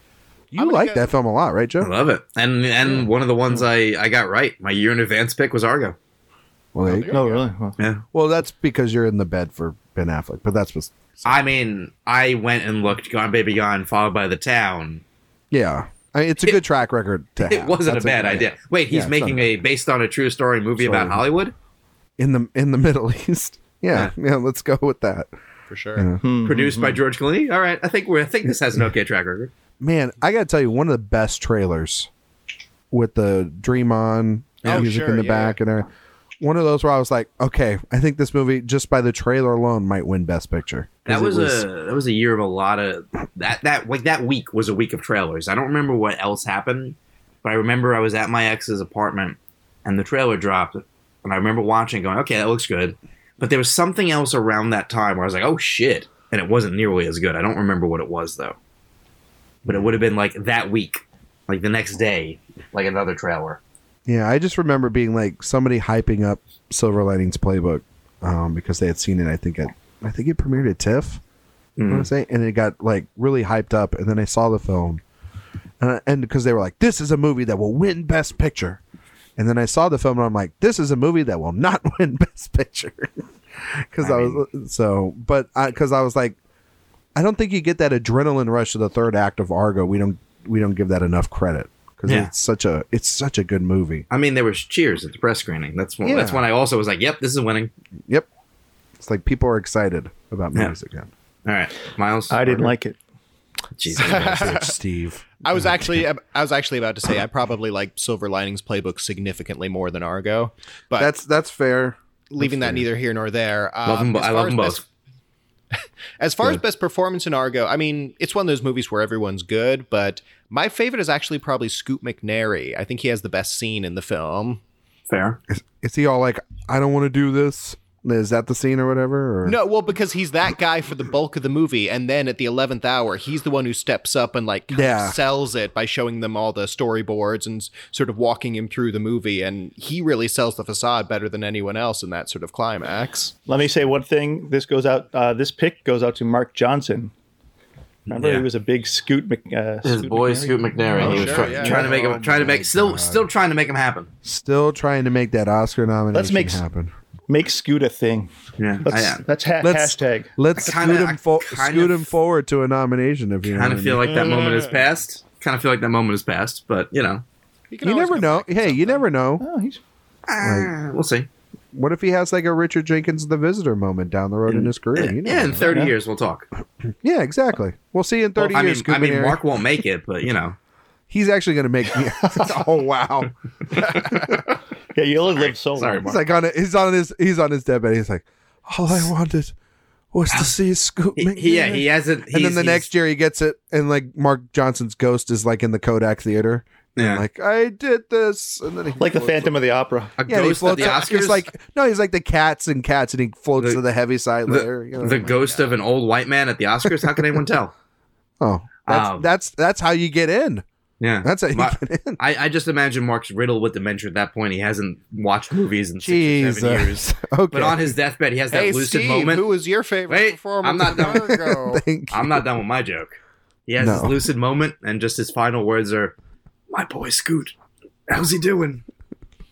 You gonna like go- that film a lot, right, I Joe? love it. And and one of the ones I I got right. My year in advance pick was Argo. Well, there you go. No, really. Well, Yeah. well, that's because you're in the bed for Ben Affleck, but that's what's I mean, I went and looked Gone Baby Gone, followed by The Town. yeah. I mean, it's a good track record to have. It wasn't That's a bad yeah. idea. Wait, he's Yeah, it's making not a based on a true story movie Story. about Hollywood, in the in the Middle East. Yeah, yeah. let's go with that. for sure. hmm. produced by George Clooney. All right, I think we're I think this has an okay track record. Man, I gotta tell you, one of the best trailers with the Dream On Yeah. Oh, music sure, in the yeah, back and everything. One of those where I was like, okay, I think this movie just by the trailer alone might win Best Picture. 'Cause That it was, a that was a year of a lot of that that like that week was a week of trailers. I don't remember what else happened, but I remember I was at my ex's apartment and the trailer dropped, and I remember watching, going, "Okay, that looks good," but there was something else around that time where I was like, "Oh shit!" and it wasn't nearly as good. I don't remember what it was though, but it would have been like that week, like the next day, like another trailer. Yeah, I just remember being like somebody hyping up Silver Linings Playbook um, because they had seen it. I think at I think it premiered at TIFF. You know what I'm saying, and it got like really hyped up. And then I saw the film, and I- and because they were like, "This is a movie that will win Best Picture," and then I saw the film, and I'm like, "This is a movie that will not win Best Picture," because I I, was so. But because I, was like, I don't think you get that adrenaline rush of the third act of Argo. We don't we don't give that enough credit because Yeah. it's such a it's such a good movie. I mean, there was cheers at the press screening. That's when, Yeah. that's when I also was like, "Yep, this is winning." Yep. It's like people are excited about Yeah. movies again. All right, Miles. I didn't like it. Jesus. Steve. I was actually I was actually about to say I probably like Silver Linings Playbook significantly more than Argo, but That's that's fair. leaving that neither here nor there. Uh, Love 'em bo- as I far love as them best- both. As far as best performance in Argo, I mean, it's one of those movies where everyone's good, but my favorite is actually probably Scoot McNairy. I think he has the best scene in the film. Fair. Is he all like, I don't want to do this? Is that the scene or whatever? Or? No, well, because he's that guy for the bulk of the movie, and then at the eleventh hour, he's the one who steps up and like kind of Yeah. sells it by showing them all the storyboards and s- sort of walking him through the movie, and he really sells the facade better than anyone else in that sort of climax. Let me say one thing. This goes out. Uh, this pick goes out to Mark Johnson. Remember, Yeah. he was a big Scoot. Mc, uh, His Scoot boy McNairy? Scoot McNairy. Oh, he was sure, try- yeah. trying to make him, trying to Oh, make, still, still trying to make him happen. Still trying to make that Oscar nomination Let's make- happen. Make Scoot a thing. Yeah, Let's, I, let's, ha- Let's- hashtag. Let's I kinda- scoot, I him, fo- kind scoot of- him forward to a nomination if you know kind what I of feel mean. like that moment is past. Kind of feel like that moment is past, but you know, can you always never go know. back to Hey, you never know. Oh, he's ah, we'll see. What if he has like a Richard Jenkins The Visitor moment down the road in his career? Yeah, You never yeah, in know. thirty years we'll talk. yeah, exactly. We'll see you in 30 I mean, years. I mean, Scoot Mark won't make it, but you know, He's actually going to make me. oh, wow. yeah. You'll live so long. sorry, Mark. He's like on it. He's on his. He's on his deathbed. He's like, all I wanted was to see Scoop. He- he- yeah, he hasn't. and then he's- the he's- next year he gets it, and like Mark Johnson's ghost is like in the Kodak Theater. yeah, Like I did this, and then he Like the floats Phantom of the Opera. a up- Yeah, and he ghost of floats the up- Oscars. He's like no, he's like the cats and cats, and he floats The- to the heavy side the- layer. you know? the ghost of an old white man at the Oscars. How can anyone tell? oh, that's, Um, that's that's how you get in. Yeah, That's how you My- get in. I, I just imagine Mark's riddled with dementia at that point. He hasn't watched movies in six or Jesus. seven years. Okay, But on his deathbed, he has that Hey, lucid Steve, moment. who was your favorite Wait, performance? I'm not in done. Argo? Thank you. I'm not done with my joke. He has his No. lucid moment, and just his final words are, "My boy Scoot, how's he doing?"